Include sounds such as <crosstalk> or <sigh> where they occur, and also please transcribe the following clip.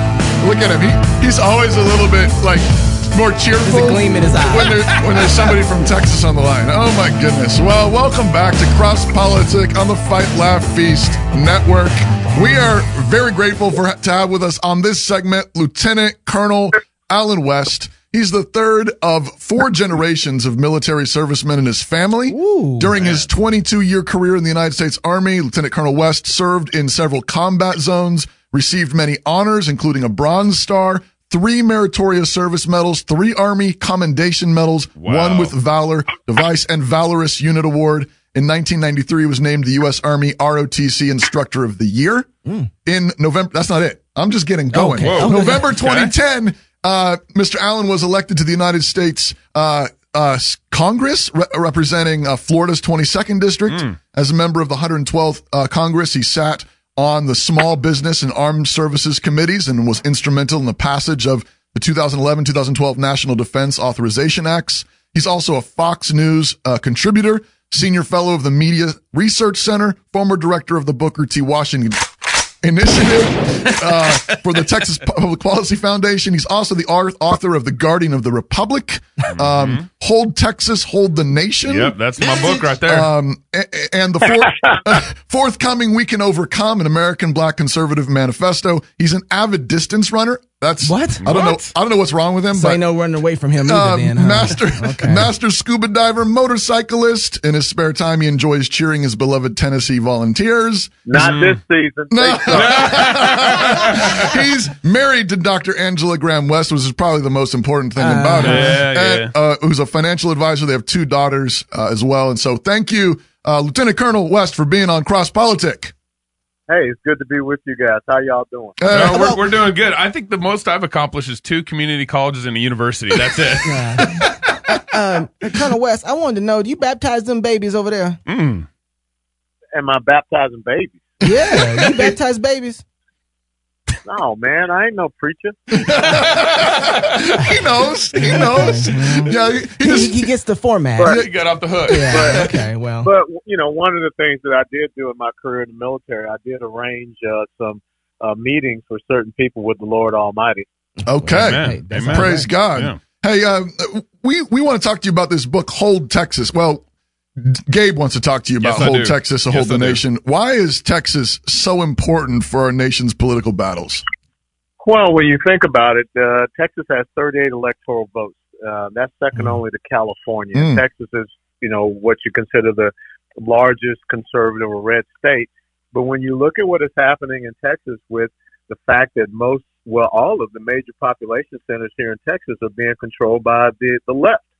Look at him. He, he's always a little bit like more cheerful. There's a gleam in his eye. When, there, when there's somebody from Texas on the line. Oh my goodness. Well, welcome back to Cross Politic on the Fight Laugh Feast Network. We are very grateful for to have with us on this segment Lieutenant Colonel Alan West. He's the third of four generations of military servicemen in his family. Ooh. During his 22 year career in the United States Army, Lieutenant Colonel West served in several combat zones, received many honors, including a Bronze Star, three meritorious service medals, three Army commendation medals, one with Valor, Device, and Valorous Unit Award. In 1993, he was named the U.S. Army ROTC Instructor of the Year. In November, that's not it. I'm just getting going. Okay. Whoa. November Okay. 2010, uh, Mr. Allen was elected to the United States uh, uh, Congress re- representing uh, Florida's 22nd District. As a member of the 112th uh, Congress, he sat on the Small Business and Armed Services Committees and was instrumental in the passage of the 2011 2012 National Defense Authorization Acts. He's also a Fox News uh, contributor, senior fellow of the Media Research Center, former director of the Booker T. Washington initiative uh, for the Texas Public Policy Foundation. He's also the ar- author of The Guardian of the Republic, um, Hold Texas, Hold the Nation. Mm-hmm. Yep, that's my book right there. Um, a- a- and the <laughs> fourth, uh, forthcoming We Can Overcome, an American Black Conservative Manifesto. He's an avid distance runner. That's What? I don't know. What? I don't know what's wrong with him. So but ain't no running away from him either. uh, then, huh? master, Okay. master scuba diver, motorcyclist. In his spare time, he enjoys cheering his beloved Tennessee Volunteers. Not Mm. this season. No. <laughs> He's married to Dr. Angela Graham West, which is probably the most important thing about her. Yeah, And, Uh, who's a financial advisor. They have two daughters uh, as well. And so thank you, uh, Lieutenant Colonel West, for being on Cross Politic. Hey, it's good to be with you guys. How y'all doing? No, Uh, we're, we're doing good. I think the most I've accomplished is two community colleges and a university. That's it. um, Colonel West, I wanted to know, do you baptize them babies over there? Mm. Am I baptizing babies? Yeah, you baptize babies. No, man, I ain't no preacher. he knows. <laughs> He knows. Yeah, he, he He, just. he gets the format. You got off the hook. yeah. Okay. Well. But you know, one of the things that I did do in my career in the military, I did arrange uh, some uh, meetings for certain people with the Lord Almighty. Okay. Amen. Hey, that's Amen. Praise God. Yeah. Hey, uh, we we want to talk to you about this book, Hold Texas. Well, Gabe wants to talk to you about Yes, I Hold do. Texas, or Yes, Hold the I do. Nation. Why is Texas so important for our nation's political battles? Well, when you think about it, uh, Texas has 38 electoral votes. Uh, that's second only to California. Mm. Texas is, you know, what you consider the largest conservative or red state. But when you look at what is happening in Texas with the fact that most, well, all of the major population centers here in Texas are being controlled by the, the left.